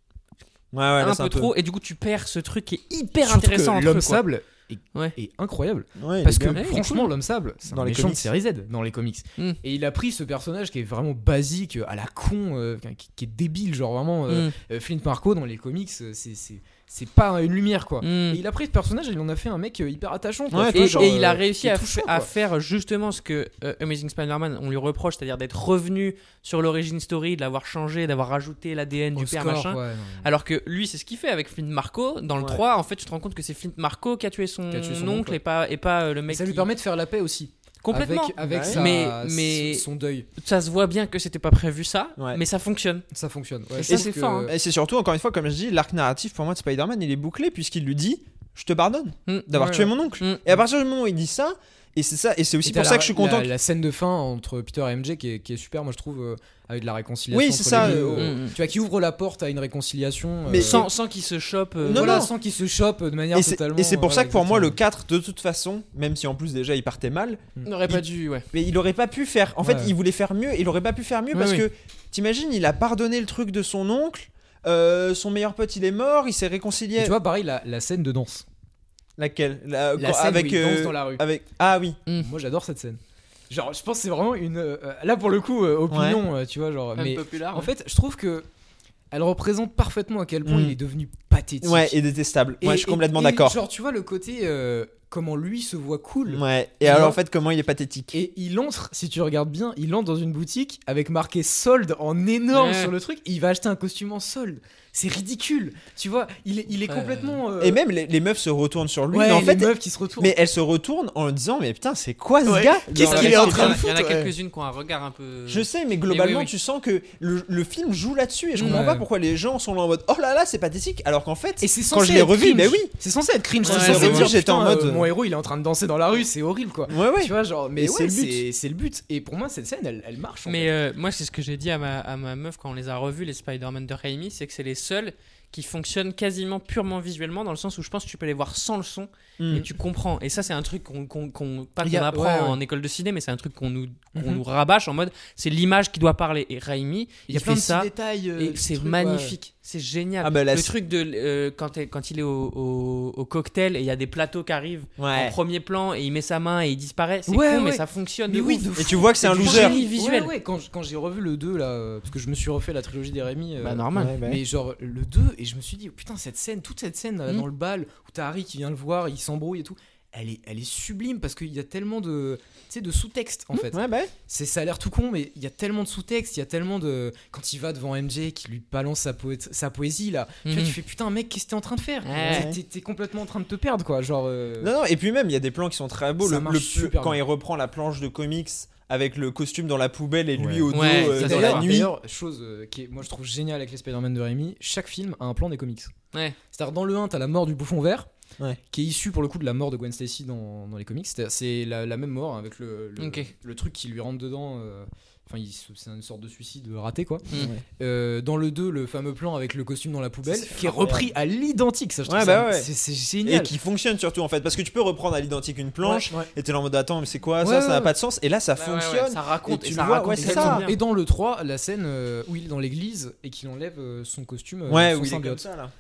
Ouais, ouais, là, un c'est peu trop et du coup tu perds ce truc qui est hyper Surtout que intéressant. entre eux, L'homme quoi. sable est, Ouais. est incroyable. Ouais, il est Parce que bien. Ouais, il est franchement, l'homme sable, c'est Dans dans les les comics. de série Z, dans les comics. Mm. Et il a pris ce personnage qui est vraiment basique, à la con, euh, qui, qui est débile, genre vraiment. euh, Mm. euh, Flint Marco dans les comics, euh, c'est- c'est c'est pas une lumière quoi. Mm. Et il a pris ce personnage et il en a fait un mec euh, hyper attachant. quoi. Ouais, Tu Et, vois, genre, et il a euh, qui réussi est à, touchant, fa- à quoi. faire justement ce que euh, Amazing Spider-Man, on lui reproche, c'est-à-dire d'être revenu sur l'origin story, de l'avoir changé, d'avoir rajouté l'ADN du Au père, score, machin. ouais, non, Alors que lui, c'est ce qu'il fait avec Flint Marco. Dans le Ouais. 3, en fait, tu te rends compte que c'est Flint Marco qui a tué son, Qui a tué son oncle, oncle, et pas, et pas euh, le mais mec ça lui qui- permet de faire la paix aussi. Complètement. Avec, avec Ouais. sa- Mais- mais- son deuil, Ça se voit bien que c'était pas prévu ça, Ouais. mais ça fonctionne. ça fonctionne. Ouais, Et je ça, pense c'est que- fort, hein. Et c'est surtout, encore une fois, comme je dis, l'arc narratif pour moi de Spider-Man, il est bouclé puisqu'il lui dit Je te pardonne Mm. d'avoir Ouais, tué ouais. mon oncle. Mm. Et à partir du moment où il dit ça, et c'est ça, et c'est aussi Et pour t'as ça la- que je suis content. La, que- la scène de fin entre Peter et MJ qui est, qui est super, moi je trouve, euh, avec la réconciliation. Oui, entre c'est les ça, deux, euh, euh, Tu vois, qui ouvre la porte à une réconciliation. Mais euh, Sans, sans qu'il se chope. euh, Non, voilà, non. sans qu'il se chope de manière Et c'est- totalement. et c'est pour euh, ça que pour moi, le exactement. 4, de toute façon, même si en plus déjà il partait mal, N'aurait pas dû, ouais. mais il aurait pas pu faire. En fait, Ouais. il voulait faire mieux, et il aurait pas pu faire mieux Oui, parce oui. que, t'imagines, il a pardonné le truc de son oncle, euh, son meilleur pote il est mort, il s'est Et réconcilié. Tu vois, pareil, la, la scène de danse. Laquelle La- La quand- scène avec, où il danse euh, dans la rue. avec. Ah oui. Moi j'adore cette scène. Genre, je pense que c'est vraiment une. euh, là pour le coup, euh, opinion, euh, tu vois, genre. Mais populaire. hein. en fait, je trouve que elle représente parfaitement à quel point Mm. il est devenu pathétique. Ouais, et détestable. Et- ouais, je suis et- complètement et d'accord. Genre, tu vois, le côté. euh, comment lui se voit cool. Ouais, et Tu alors vois en fait, comment il est pathétique Et il entre, si tu regardes bien, il entre dans une boutique avec marqué solde en énorme Ouais. sur le truc. Il va acheter un costume en solde. C'est ridicule. Tu vois, il est, il est Ouais. complètement. euh, Et même les, les meufs se retournent sur lui, ouais, mais en les fait, meufs qui se retournent. mais elles se retournent en disant mais putain c'est quoi ce Ouais. gars Qu'est-ce Dans la qu'il est en réalité. train de Il y en a foutre, ouais. quelques-unes qui ont un regard un peu. Je sais, mais Mais globalement oui, oui. tu sens que le, le film joue là-dessus et je Mm. comprends pas Ouais. pourquoi les gens sont là en mode oh là là c'est pathétique alors qu'en fait Et c'est censé quand je l'ai être revu cringe. mais oui C'est censé être cringe. Ouais, c'est censé ouais, dire, ouais. J'étais en putain, euh, mode- mon héros, il est en train de danser dans la rue. C'est horrible, quoi. ouais ouais Tu vois, genre, mais Et c'est ouais, le but. c'est c'est le but. Et pour moi, cette scène, elle, elle marche. en Mais euh, moi, c'est ce que j'ai dit à ma, à ma meuf quand on les a revus, les Spider-Man de Raimi, c'est que c'est les seuls qui fonctionnent quasiment purement visuellement, dans le sens où je pense que tu peux les voir sans le son Hmm. et tu comprends. Et ça, c'est un truc qu'on, qu'on, qu'on- pas Mm. Il y qu'on a- apprend ouais, ouais. en école de ciné, mais c'est un truc qu'on nous, qu'on Mhm. nous rabâche en mode c'est l'image qui doit parler. Et Raimi, il, fait ça. détails. euh, Et des c'est trucs, ouais. magnifique, c'est génial. Ah bah, la le s- truc de euh, quand, t'es- quand il est au, au- au cocktail et il y a des plateaux qui arrivent en Ouais. premier plan et il met sa main et il disparaît, c'est Ouais, con mais ouais. ça fonctionne. Mais de oui, ouf. euh, de Et fou. tu vois que c'est un du loser. génie visuel. Ouais, ouais, quand, je- quand j'ai revu le 2, là, euh, parce que je me suis refait la trilogie des Rémi. euh, Bah normal. Ouais, bah, Mais genre le 2, et je me suis dit, oh, putain, cette scène, toute cette scène là, Mm. dans le bal, où t'as Harry qui vient le voir, il s'embrouille et tout, elle est, elle est sublime parce qu'il y a tellement de, tu sais, de sous-texte en fait. Ouais, bah ouais. C'est, ça a l'air tout con, mais il y a tellement de sous-texte, il y a tellement de. Quand il va devant MJ qui lui balance sa, poét- sa poésie là, tu, vois, Mhm. tu fais putain, mec, qu'est-ce que t'es en train de faire Ouais. T'es- t'es, t'es complètement en train de te perdre quoi, genre. euh, Non, non, et puis même, il y a des plans qui sont très beaux. Ça Le- marche le- super quand bien. il reprend la planche de comics avec le costume dans la poubelle et lui Ouais. au dos Ouais, euh, ça, dans c'est la vrai. nuit. D'ailleurs, chose euh, qui est, moi je trouve géniale avec les Spider-Man de Raimi, chaque film a un plan des comics. Ouais. C'est-à-dire dans le 1, t'as la mort du bouffon vert, Ouais. qui est issue pour le coup de la mort de Gwen Stacy dans, dans les comics. C'est-à-dire, C'est la, la même mort hein, avec le, le, Ok. le truc qui lui rentre dedans. euh, Enfin, il se- c'est une sorte de suicide raté quoi. Mm. Ouais. Euh, dans le 2, le fameux plan avec le costume dans la poubelle, C'est qui est repris à l'identique. Ça, je trouve Ouais, ça- bah ouais. c'est, c'est Et génial. qui fonctionne surtout en fait. Parce que tu peux reprendre à l'identique une planche Ouais, ouais. et t'es là en mode attends, mais c'est quoi ça Ouais, Ça ouais, n'a ouais. pas de sens. Et là, ça Ouais, ouais, ouais, fonctionne. ça raconte Et et, tu ça vois, raconte ouais, c'est exactement ça. bien. Et dans le 3, la scène euh, où il est dans l'église et qu'il enlève euh, son costume, euh, Ouais, son oui, symbiote. ça là.